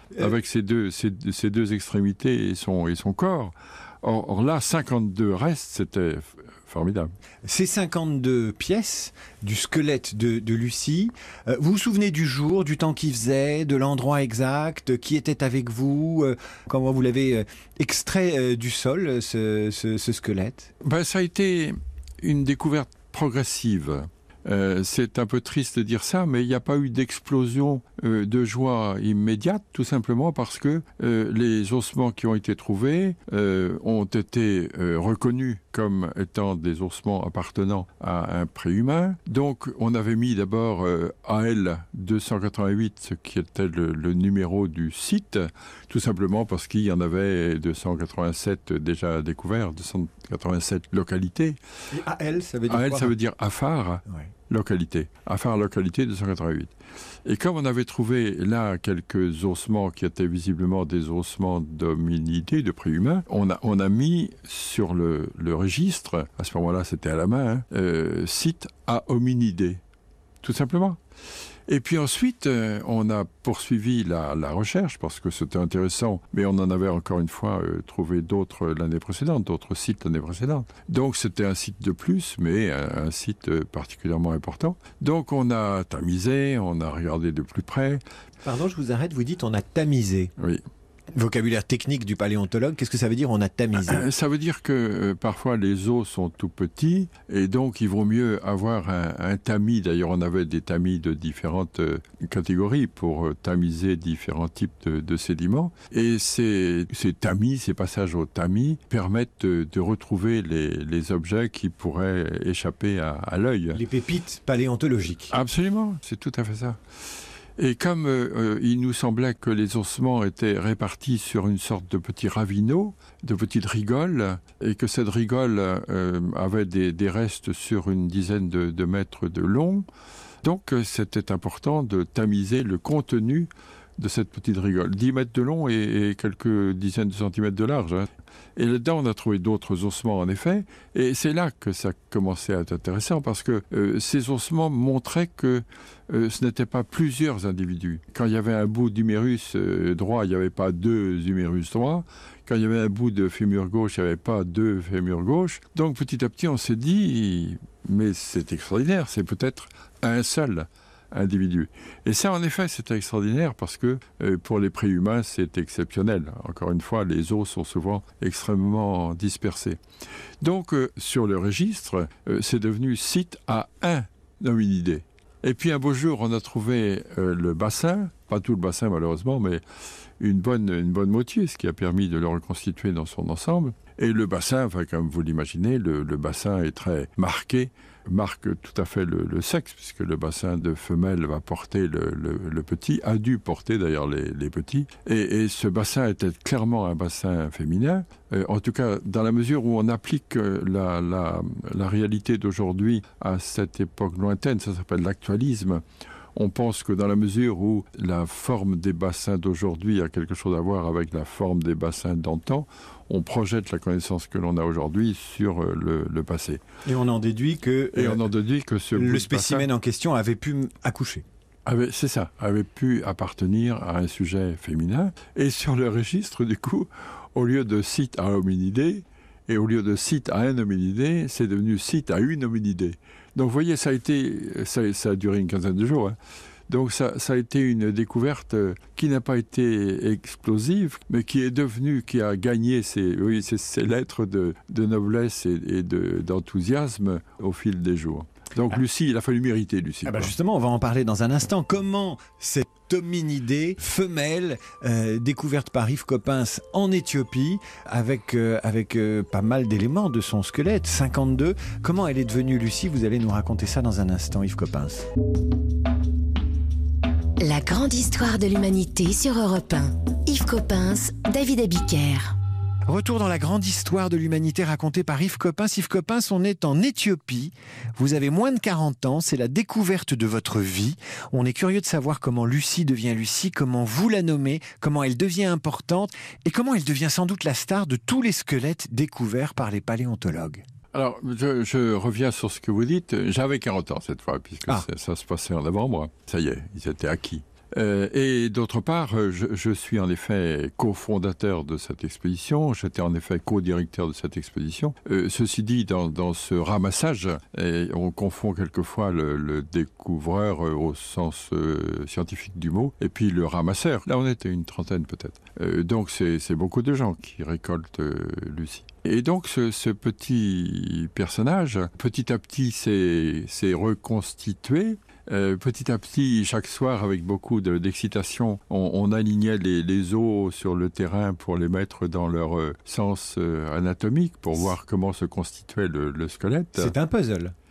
avec ces deux, extrémités et son, et son corps. Or, or là, 52 restes, c'était formidable. Ces 52 pièces du squelette de, de Lucie, euh, vous vous souvenez du jour, du temps qu'il faisait, de l'endroit exact, qui était avec vous, euh, comment vous l'avez euh, extrait du sol, ce, ce- ce squelette? Ben, ça a été une découverte progressive. Euh, c'est un peu triste de dire ça, mais il n'y a pas eu d'explosion euh, de joie immédiate, tout simplement parce que euh, les ossements qui ont été trouvés ont été reconnus comme étant des ossements appartenant à un préhumain. Donc, on avait mis d'abord AL 288, ce qui était le, le numéro du site, tout simplement parce qu'il y en avait 287 déjà découverts, 287 localités. Et AL, ça veut dire AL, quoi? ça veut dire Afar, Ouais. Localité. Afar, localité 288. Et comme on avait trouvé là quelques ossements qui étaient visiblement des ossements d'hominidés, de préhumains, on a, on a mis sur le, le registre, à ce moment-là c'était à la main, hein, euh, site à hominidés, tout simplement. Et puis ensuite, euh, on a poursuivi la, la recherche parce que c'était intéressant, mais on en avait encore une fois euh, trouvé d'autres l'année précédente, d'autres sites l'année précédente. Donc c'était un site de plus, mais un, un site euh, particulièrement important. Donc on a tamisé, on a regardé de plus près. Pardon, je vous arrête, vous dites on a tamisé. Oui. Vocabulaire technique du paléontologue, qu'est-ce que ça veut dire on a tamisé Euh, Ça veut dire que euh, parfois les os sont tout petits et donc il vaut mieux avoir un, un tamis. D'ailleurs, on avait des tamis de différentes euh, catégories pour euh, tamiser différents types de, de sédiments. Et ces, ces tamis, ces passages au tamis, permettent de, de retrouver les, les objets qui pourraient échapper à, à l'œil. Les pépites paléontologiques. Absolument, c'est tout à fait ça. Et comme euh, euh, il nous semblait que les ossements étaient répartis sur une sorte de petit ravino, de petites rigoles, et que cette rigole euh, avait des, restes sur une dizaine de, mètres de long, donc c'était important de tamiser le contenu de cette petite rigole. 10 mètres de long et, quelques dizaines de centimètres de large. hein. Et là-dedans, on a trouvé d'autres ossements, en effet. Et c'est là que ça commençait à être intéressant, parce que euh, ces ossements montraient que euh, ce n'étaient pas plusieurs individus. Quand il y avait un bout d'humérus euh, droit, il n'y avait pas deux humérus droits. Quand il y avait un bout de fémur gauche, il n'y avait pas deux fémurs gauche. Donc petit à petit, on s'est dit, mais c'est extraordinaire, c'est peut-être un seul Et ça, en effet, c'est extraordinaire parce que euh, pour les préhumains, c'est exceptionnel. Encore une fois, les os sont souvent extrêmement dispersés. Donc, euh, sur le registre, euh, c'est devenu site à un hominidé. Et puis un beau jour, on a trouvé le bassin, pas tout le bassin malheureusement, mais une bonne, une bonne moitié, ce qui a permis de le reconstituer dans son ensemble. Et le bassin, enfin, comme vous l'imaginez, le bassin est très marqué, marque tout à fait le, sexe, puisque le bassin de femelle va porter le, le- petit, a dû porter d'ailleurs les, petits. Et, et ce bassin était clairement un bassin féminin, Euh, en tout cas dans la mesure où on applique euh, la, la, la réalité d'aujourd'hui à cette époque lointaine, ça s'appelle l'actualisme. On pense que dans la mesure où la forme des bassins d'aujourd'hui a quelque chose à voir avec la forme des bassins d'antan, on projette la connaissance que l'on a aujourd'hui sur euh, le, le passé. Et on en déduit que Et euh, on en déduit que ce bout le spécimen en question avait pu accoucher. c'est ça, avait pu appartenir à un sujet féminin. Et sur le registre, du coup, au lieu de site à hominidé, et au lieu de site à un hominidé, c'est devenu site à une hominidé. Donc vous voyez, ça a été, ça, ça a duré une quinzaine de jours. hein. Donc ça, ça a été une découverte euh, qui n'a pas été explosive, mais qui est devenue, qui a gagné ses, oui, ses, ses lettres de, de noblesse et, et de- d'enthousiasme au fil des jours. Donc Ah. Lucie, il a fallu mériter Lucie. Ah bah justement, on va en parler dans un instant. Comment cette hominidée femelle euh, découverte par Yves Coppens en Éthiopie avec, euh, avec euh, pas mal d'éléments de son squelette, 52, comment elle est devenue Lucie? Vous allez nous raconter ça dans un instant, Yves Coppens. La grande histoire de l'humanité sur Europe 1. Yves Coppens, David Abiker. Retour dans la grande histoire de l'humanité racontée par Yves Coppens. Yves Coppens, on est en Éthiopie. Vous avez moins de 40 ans. C'est la découverte de votre vie. On est curieux de savoir comment Lucie devient Lucie, comment vous la nommez, comment elle devient importante et comment elle devient sans doute la star de tous les squelettes découverts par les paléontologues. Alors, je, je reviens sur ce que vous dites. J'avais 40 ans cette fois, puisque Ah. ça, ça se passait en novembre. Ça y est, ils étaient acquis. Euh, et d'autre part, euh, je, je, suis en effet cofondateur de cette expédition, j'étais en effet co-directeur de cette expédition. Euh, ceci dit, dans, dans ce ramassage, et on confond quelquefois le, le découvreur euh, au sens scientifique du mot, et puis le ramasseur. Là, on était une trentaine peut-être. Donc c'est beaucoup de gens qui récoltent Lucie. Et donc ce, ce, petit personnage, petit à petit, s'est reconstitué Euh, petit à petit, chaque soir, avec beaucoup d'excitation, on, on alignait les, les os sur le terrain pour les mettre dans leur euh, sens euh, anatomique, pour voir comment se constituait le, le squelette. C'est un puzzle.